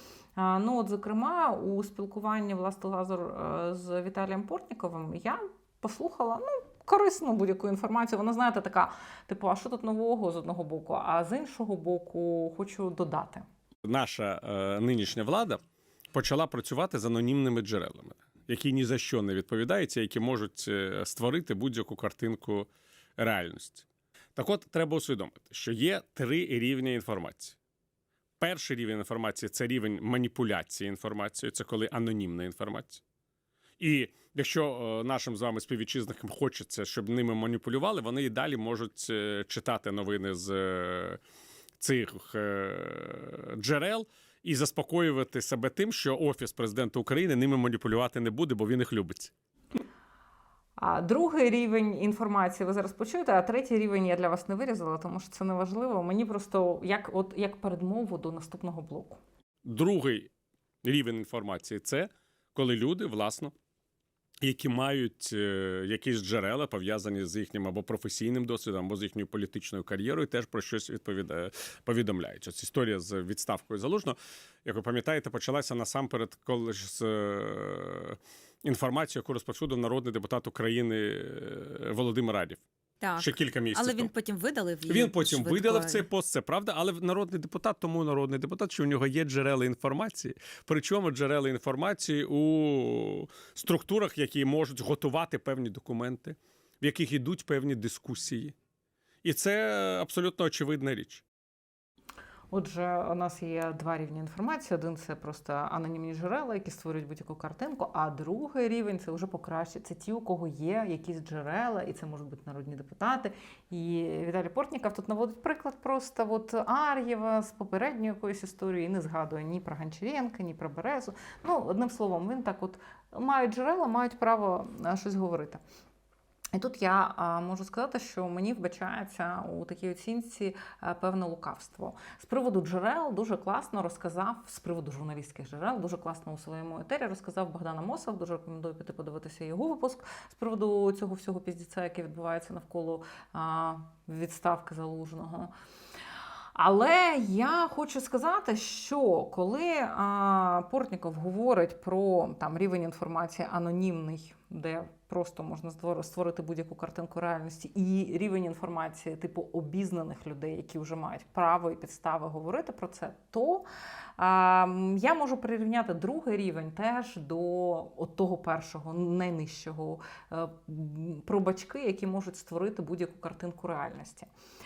ну, от, зокрема, у спілкуванні власне Лазар е, з Віталієм Портніковим я послухала ну, корисну будь-яку інформацію. Вона, знаєте, така, типу, а що тут нового з одного боку, а з іншого боку, хочу додати. наша е, нинішня влада почала працювати з анонімними джерелами, які ні за що не відповідаються, які можуть е, створити будь-яку картинку реальності. Так от треба усвідомити, що є три рівні інформації. Перший рівень інформації це рівень маніпуляції інформацією, це коли анонімна інформація. І якщо е, нашим з вами співвітчизникам хочеться, щоб ними маніпулювали, вони і далі можуть е, читати новини з е, цих джерел і заспокоювати себе тим, що офіс президента України ними маніпулювати не буде, бо він їх любить. А другий рівень інформації ви зараз почуєте, а третій рівень я для вас не вирізала, тому що це не важливо. Мені просто як, от, як передмову до наступного блоку. Другий рівень інформації це коли люди, власно, які мають е, якісь джерела пов'язані з їхнім або професійним досвідом, або з їхньою політичною кар'єрою, теж про щось відповідає, повідомляють. Ось історія з відставкою залужно, як ви пам'ятаєте, почалася насамперед, коли з інформацією, яку розповсюдив народний депутат України е, Володимир Радів. Так. Ще кілька місяців. Але він потім видалив її. Він потім швидко. видалив цей пост, це правда, але народний депутат, тому народний депутат, що у нього є джерела інформації. Причому джерела інформації у структурах, які можуть готувати певні документи, в яких йдуть певні дискусії. І це абсолютно очевидна річ. Отже, у нас є два рівні інформації. Один це просто анонімні джерела, які створюють будь-яку картинку. А другий рівень це вже покраще. Це ті, у кого є якісь джерела, і це можуть бути народні депутати. І Віталій Портніков тут наводить приклад просто от Ар'єва з попередньої якоїсь історії і не згадує ні про Гончаренка, ні про Березу. Ну, одним словом, він так от мають джерела, мають право щось говорити. І тут я можу сказати, що мені вбачається у такій оцінці певне лукавство. З приводу джерел дуже класно розказав, з приводу журналістських джерел, дуже класно у своєму етері розказав Богдана Мосов. Дуже рекомендую піти подивитися його випуск з приводу цього всього піздіця, яке відбувається навколо відставки залужного. Але я хочу сказати, що коли а, Портніков говорить про там рівень інформації анонімний, де просто можна створ- створити будь-яку картинку реальності, і рівень інформації типу обізнаних людей, які вже мають право і підстави говорити про це, то а, я можу прирівняти другий рівень теж до от того першого, найнижчого, е, про бачки, які можуть створити будь-яку картинку реальності.